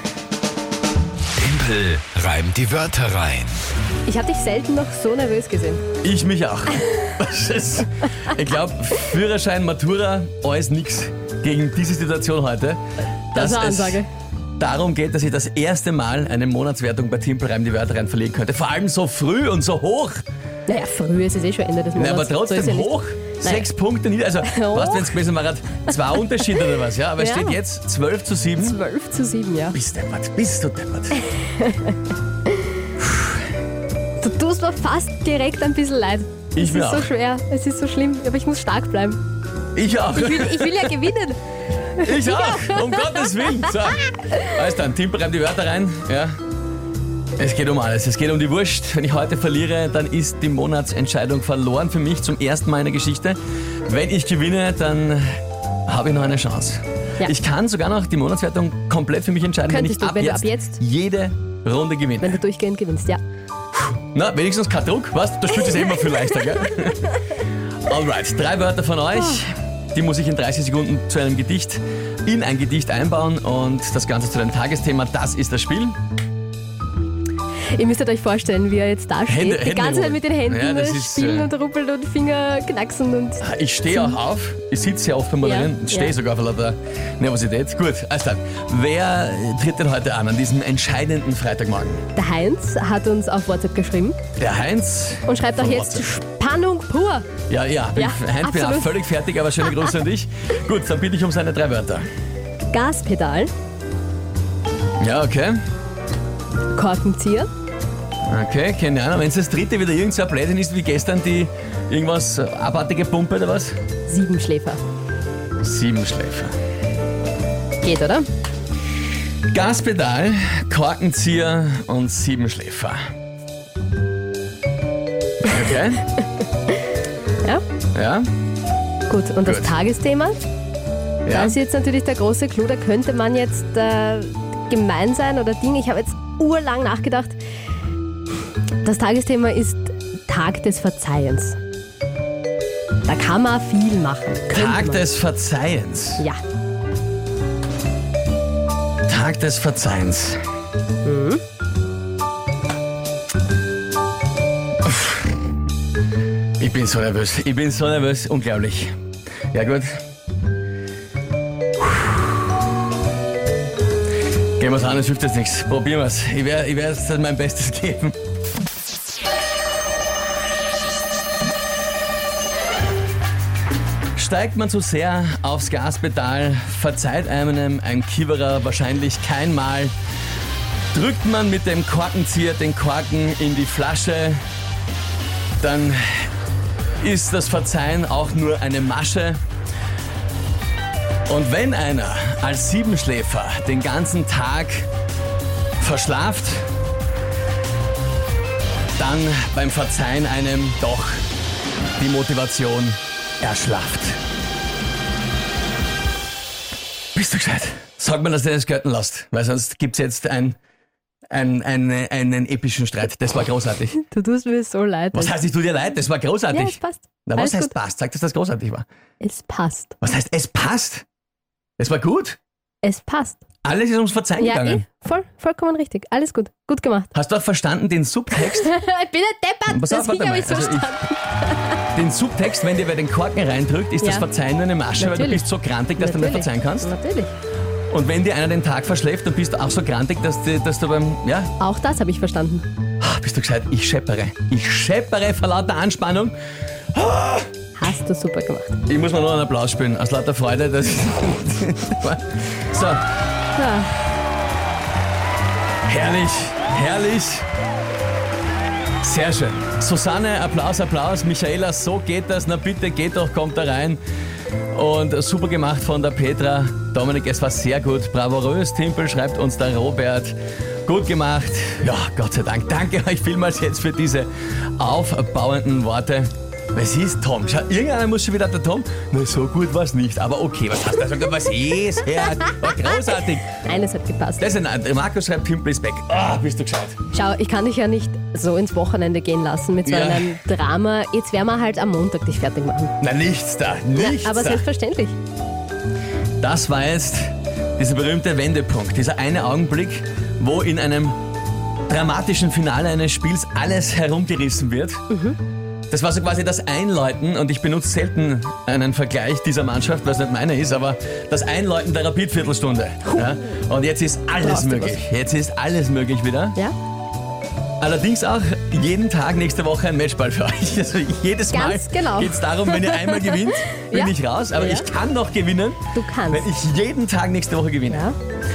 Tempel reimt die Wörter rein. Ich habe dich selten noch so nervös gesehen. Ich mich auch. Das ist, ich glaube, Führerschein, Matura, alles nix gegen diese Situation heute. Das war dass es Also Ansage. Darum geht, dass ich das erste Mal eine Monatswertung bei Timpelreim die Wörter rein verlegen könnte. Vor allem so früh und so hoch. Naja, früh ist es eh schon Ende des Ja, Monats. aber trotzdem ist ja nicht- hoch. Sechs Punkte nieder. Also, Hoch. was wenn es gewesen wäre, zwei Unterschiede oder was, ja? Aber es Ja. steht jetzt 12 zu 7. 12 zu 7, ja. Bist deppert, bist du deppert. Du tust mir fast direkt ein bisschen leid. Ich es mir ist so auch. schwer, es ist so schlimm, aber ich muss stark bleiben. Ich auch. Ich will, ich will ja gewinnen. Ich auch, um Gottes Willen. So. Alles dann, Tim reimt die Wörter rein. Ja. Es geht um alles. Es geht um die Wurst. Wenn ich heute verliere, dann ist die Monatsentscheidung verloren für mich zum ersten Mal in der Geschichte. Wenn ich gewinne, dann habe ich noch eine Chance. Ja. Ich kann sogar noch die Monatswertung komplett für mich entscheiden, Könntest wenn du, ich ab, wenn du jetzt ab jetzt- jede Runde Wenn gewinne. du durchgehend gewinnst, ja. Na, wenigstens kein Druck. Was? Das Spiel ist eh immer viel leichter, gell? Alright, drei Wörter von euch. Die muss ich in 30 Sekunden zu einem Gedicht in ein Gedicht einbauen und das Ganze zu einem Tagesthema. Das ist das Spiel. Ihr müsstet euch vorstellen, wie er jetzt da steht. Hände- die Hände ganze Zeit holen. mit den Händen Ja, das äh, ist, spielen äh, und ruppeln und Finger knacksen und. Ich stehe auch auf. Ich sitze sehr oft beim Hm. Ja, Moderieren. stehe ja. sogar vor lauter Nervosität. Gut, alles dann. Wer tritt denn heute an, an diesem entscheidenden Freitagmorgen? Der Heinz hat uns auf WhatsApp geschrieben Der Heinz. und schreibt auch von jetzt WhatsApp. Spannung pur. Ja, ja, bin, Ja, Heinz bin auch absolut. völlig fertig, aber schöne Grüße an dich. Gut, dann bitte ich um seine drei Wörter. Gaspedal, Ja, okay. Korkenzieher, Okay, keine Ahnung. Wenn es das dritte wieder irgend so ein Blödsinn ist wie gestern, die irgendwas äh, abartige Pumpe oder was? Siebenschläfer. Siebenschläfer. Geht, oder? Gaspedal, Korkenzieher und Siebenschläfer. Okay, Ja. ja, Gut, und das Gut. Tagesthema? ja. Das ist jetzt natürlich der große Clou, da könnte man jetzt äh, gemein sein oder Ding. Ich habe jetzt urlang nachgedacht. Das Tagesthema ist Tag des Verzeihens. Da kann man viel machen. Könnte Tag man. des Verzeihens. Ja, Tag des Verzeihens. Uff. Ich bin so nervös. Ich bin so nervös. Unglaublich. Ja gut. Gehen wir es an, es hilft jetzt nichts. Probieren wir es. Ich werde ich werd jetzt mein Bestes geben. Steigt man zu sehr aufs Gaspedal, verzeiht einem ein Kiewerer wahrscheinlich kein Mal, drückt man mit dem Korkenzieher den Korken in die Flasche, dann ist das Verzeihen auch nur eine Masche. Und wenn einer als Siebenschläfer den ganzen Tag verschlaft, dann beim Verzeihen einem doch die Motivation erschlafft. Bist du gescheit? Sag mir, dass du das gelten lässt, weil sonst gibt's jetzt ein, ein, ein, einen epischen Streit. Das war großartig. du tust mir so leid. Was heißt, ich tue dir leid? Das war ja, es großartig. passt. Na, was Alles heißt gut. passt? Sag, dass das großartig war. Es passt. Was heißt, es passt? Es war gut. Es passt. Alles ist ums Verzeihen Ja, gegangen. eh, voll, vollkommen richtig. Alles gut. Gut gemacht. Hast du auch verstanden den Subtext? ich bin ein Deppert. Pass auf, das warte Ding habe mal. ich so Also ich- verstanden. den Subtext, wenn dir wer den Korken reindrückt, ist Ja. das Verzeihen nur eine Masche, weil du Natürlich. bist so grantig, dass du nicht verzeihen kannst. Natürlich. Und wenn dir einer den Tag verschläft, dann bist du auch so grantig, dass du, dass du beim, ja, Auch das habe ich verstanden. ah, bist du gescheit, ich scheppere. Ich scheppere vor lauter Anspannung. Hast du super gemacht. Ich muss mir noch einen Applaus spielen, aus lauter Freude. Das so, Ja. herrlich, herrlich. Sehr schön. Susanne, Applaus, Applaus. Michaela, so geht das. Na bitte, geht doch, kommt da rein. Und super gemacht von der Petra. Dominik, es war sehr gut. Bravourös Timpel schreibt uns der Robert. Gut gemacht. Ja, Gott sei Dank. Danke euch vielmals jetzt für diese aufbauenden Worte. Was ist Tom? Schau, irgendeiner muss schon wieder der Tom. Na, so gut war es nicht. Aber okay, was hast du gesagt? Was ist, Herr? War großartig. Eines hat gepasst. Das ist ein, Markus schreibt, Timpel ist back. Ah, bist du gescheit. Schau, ich kann dich ja nicht so ins Wochenende gehen lassen mit so Ja. einem Drama. Jetzt werden wir halt am Montag dich fertig machen. Na, nichts da. Nichts Aber da. selbstverständlich. Das war jetzt dieser berühmte Wendepunkt, dieser eine Augenblick, wo in einem dramatischen Finale eines Spiels alles herumgerissen wird. Das war so quasi das Einläuten, und ich benutze selten einen Vergleich dieser Mannschaft, weil es nicht meine ist, aber das Einläuten der Rapid-Viertelstunde. Ja? Und jetzt ist alles Brauchst du möglich. Jetzt ist alles möglich wieder. Ja? Allerdings auch jeden Tag nächste Woche ein Matchball für euch. Also jedes Ganz Mal genau. geht es darum, wenn ihr einmal gewinnt, bin Ja. ich raus. Aber Ja. ich kann noch gewinnen, Du kannst. wenn ich jeden Tag nächste Woche gewinne. Ja.